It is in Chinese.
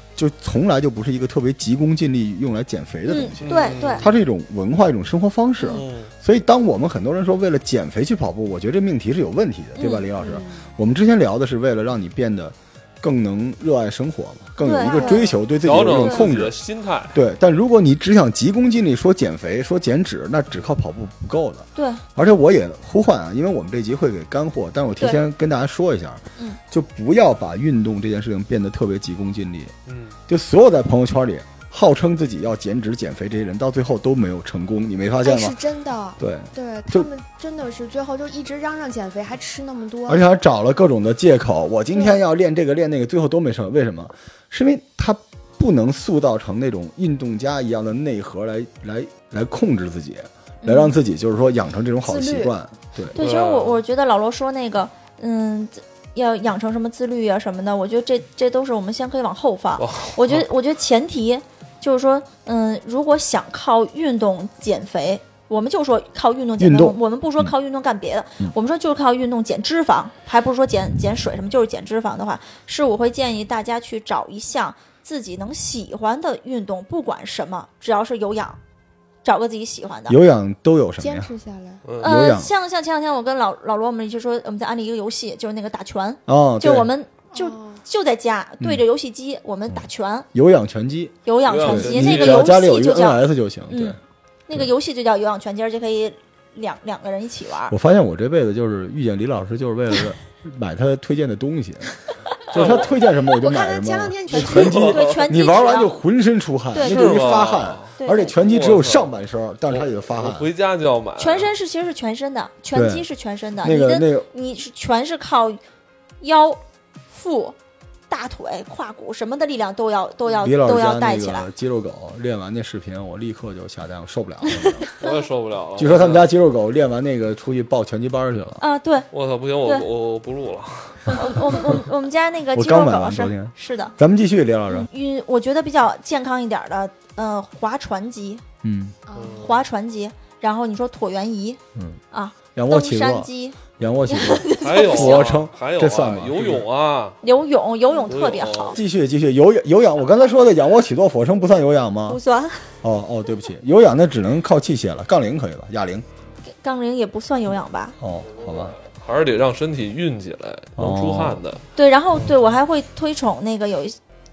就从来就不是一个特别急功近利用来减肥的东嗯西，，对对，它是一种文化，一种生活方式。嗯，所以，当我们很多人说为了减肥去跑步，我觉得这命题是有问题的，对吧，嗯李老师？我们之前聊的是为了让你变得更能热爱生活嘛，更有一个对追求，对自己有调一种整控自己制的。心态。对，但如果你只想急功近利说减肥、说减脂，那只靠跑步不够的。对，而且我也呼唤啊，因为我们这集会给干货，但是我提前跟大家说一下，嗯就不要把运动这件事情变得特别急功近利。嗯，就所有在朋友圈里号称自己要减脂减肥这些人，到最后都没有成功，你没发哎，现是吗？真的，对，对他就们真的是最后就一直嚷嚷减肥，还吃那么多，而且还找了各种的借口，我今天要练这个练那个，最后都没成。为什么？是因为他不能塑造成那种运动家一样的内核来来来控制自己，来让自己就是说养成这种好的自律习惯。对，对，其实我我觉得老罗说那个，嗯，要养成什么自律啊什么的，我觉得这这都是我们先可以往后放。哦我觉得我觉得前提就是说，嗯，如果想靠运动减肥，我们就说靠运动减运肥，动我我们不说靠运动干别的，嗯我们说就是靠运动减脂肪，还不是说减减水什么，就是减脂肪的话，是我会建议大家去找一项自己能喜欢的运动，不管什么，只要是有氧，找个自己喜欢的。有氧都有什么坚呀？持下来，嗯有呃，氧像像前两天我跟老老罗我们一起说，我们在安利一个游戏，就是那个打拳，哦，就对嗯我们就哦就在家对着游戏机，我们打拳，有氧拳击，有氧有氧拳拳击，击你那个只要家里有游一戏个就叫 NS 就行。对嗯，那个游戏就叫有氧拳击，而且可以两两个人一起玩儿我。发现我这辈子就是遇见李老师，就是为了买他推荐的东西，就是他推荐什么我就我买看他什前两么。天拳拳击对拳击你玩完只要就浑身出汗，对那对就是一是吗发汗，对而且对拳击只有我操上半身儿，但是他也就发我汗。回家就要买全身是其实是全身的，拳对击是全身的，那个你的那个，你是全是靠腰、腹、大腿、胯骨什么的力量都要都要李老哦都师要家带那起来个。肌肉狗练完那视频，我立刻就下单，我受不了了。 我也受不了了。据说他们家肌肉狗练完那个出去报拳击班去了。啊，对我操，不行，我对我我不录了。 我我我们我们家那个我肌肉刚买狗完昨是天是的，咱们继续，李老师。嗯，我觉得比较健康一点儿的，呃，划船机、嗯，啊嗯划船机，然后你说椭圆仪，嗯啊，仰卧登起山坐，机、仰卧起 坐。还有俯卧啊撑还有这算吗啊游泳啊，游泳，游泳游特别泳好，继续继续，有氧有氧，我刚才说的仰卧起坐、俯卧撑不算有氧吗不？算 哦哦，对不起，有氧那只能靠器械了，杠铃可以吧？哑铃。杠铃也不算有氧吧？哦，好吧。还是得让身体运起来，能出汗的。对，然后对我还会推崇那个有一，